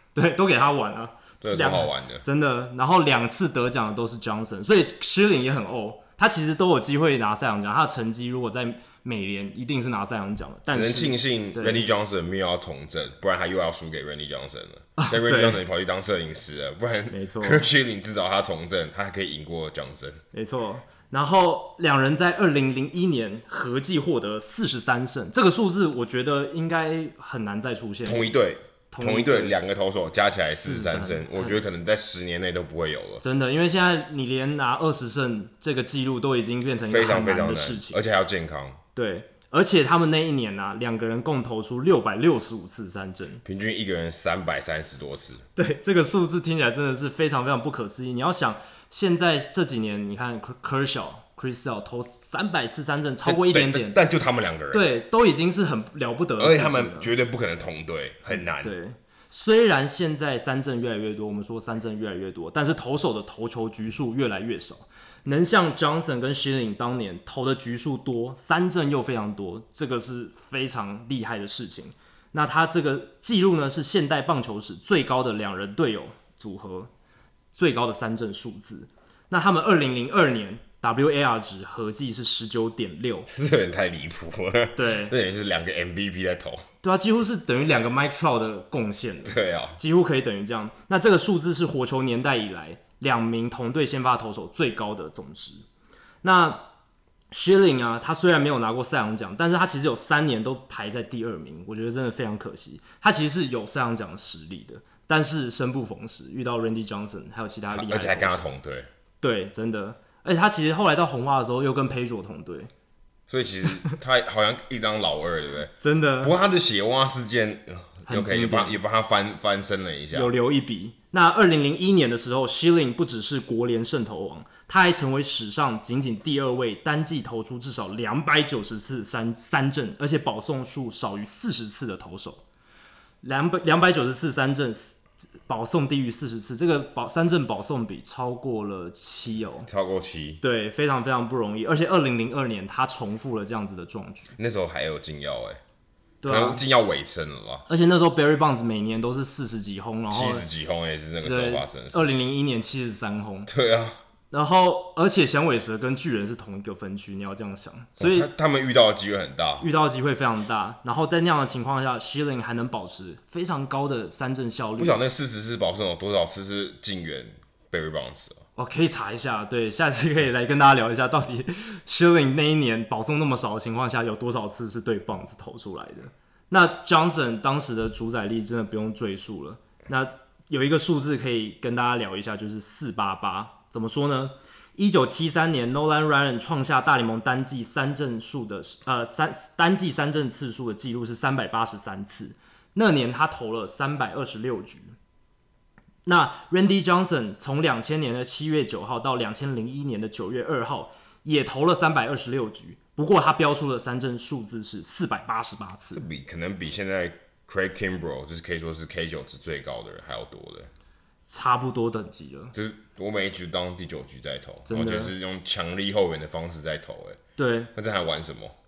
对，都给他玩了，这有什么好玩的？真的。然后两次得奖的都是 Johnson，所以施林也很哦，他其实都有机会拿赛扬奖，他的成绩如果在美联一定是拿赛扬奖的，但只能是庆幸对 Randy Johnson 没有要从政，不然他又要输给 Randy Johnson 了。但 Randy 啊对 Johnson 也跑去当摄影师了，不然没错 k i r s h i l i n 至少他从政，他还可以赢过 Johnson。没错。然后两人在二零零一年合计获得四十三胜，这个数字我觉得应该很难再出现。同一队，一同一队两个投手加起来四十三43胜，我觉得可能在十年内都不会有了，真的，因为现在你连拿二十胜这个记录都已经变成一非个常很非常难的难事，情而。且还要健康，对，而且他们那一年呢、啊，两个人共投出六百六十五次三振，平均一个人三百三十多次。对，这个数字听起来真的是非常非常不可思议。你要想，现在这几年，你看 Kershaw、Chris Sale 投三百次三振，超过哦一对点但点，但就他们两个人，对，都已经是很了不得的而事且情他了。们绝对不可能同队，很难。对，虽然现在三振越来越多，我们说三振越来越多，但是投手的投球局数越来越少。能像 Johnson 跟 Shilling 当年投的局数多，三振又非常多，这个是非常厉害的事情。那他这个记录呢，是现代棒球史最高的两人队友组合最高的三振数字。那他们二零零二年 WAR 值合计是十九点六，这人太离谱了。对这也是两个 MVP 在投。对啊，几乎是等于两个 Mike Trout 的贡献了对啊，几乎可以等于这样。那这个数字是火球年代以来两名同队先发投手最高的总值。那 Shilling 啊，他虽然没有拿过赛扬奖，但是他其实有三年都排在第二名，我觉得真的非常可惜。他其实是有赛扬奖的实力的，但是生不逢时，遇到 Randy Johnson 还有其他厉害的而且还投跟他手同队，对，真的。而且他其实后来到红袜的时候又跟 Pedro 同队，所以其实他好像一张老二，对不对？ 真的不过他的血蛙事件呃很又可以也经典帮也帮他翻翻身了一下。有留一笔。那二零零一年的时候，Shilling 不只是国联胜投王，他还成为史上仅仅第二位单季投出至少两百九十次三三振，而且保送数少于四十次的投手。两百两百九十次三振，保送低于四十次，这个保三振保送比超过了七哦。超过七，对，非常非常不容易。而且二零零二年他重复了这样子的壮举，那时候还有禁药哎，对可啊能禁药尾声了啦，而且那时候 Barry Bonds 每年都是四十几轰，然后七十几轰也是那个时对候发生的，事。二零零一年七十三轰，对啊，然后而且响尾蛇跟巨人是同一个分区，你要这样想，所以他他们遇到的机会很大，遇到的机会非常大。然后在那样的情况下，Shilling 还能保持非常高的三振效不率晓。得那四十次保送有多少次是进援 Barry Bonds 啊我哦可以查一下，对，下次可以来跟大家聊一下，到底 Shilling 那一年保送那么少的情况下，有多少次是对棒子投出来的？那 Johnson 当时的主宰力真的不用赘述了。那有一个数字可以跟大家聊一下，就是四八八。怎么说呢？一九七三年，Nolan Ryan 创下大联盟单季三振数的呃三单季三振次数的记录是三百八十三次。那年他投了三百二十六局。那 Randy Johnson 从两千年的七月九号到两千零一年的九月二号，也投了三百二十六局，不过他标出的三振数字是四百八十八次这。比可能比现在 Craig Kimbrel 就是可以说是 K 九值最高的人还要多的，差不多等级了。就是我每一局当第九局在投，真的而且是用强力后援的方式在投，哎，对，那这还玩什么？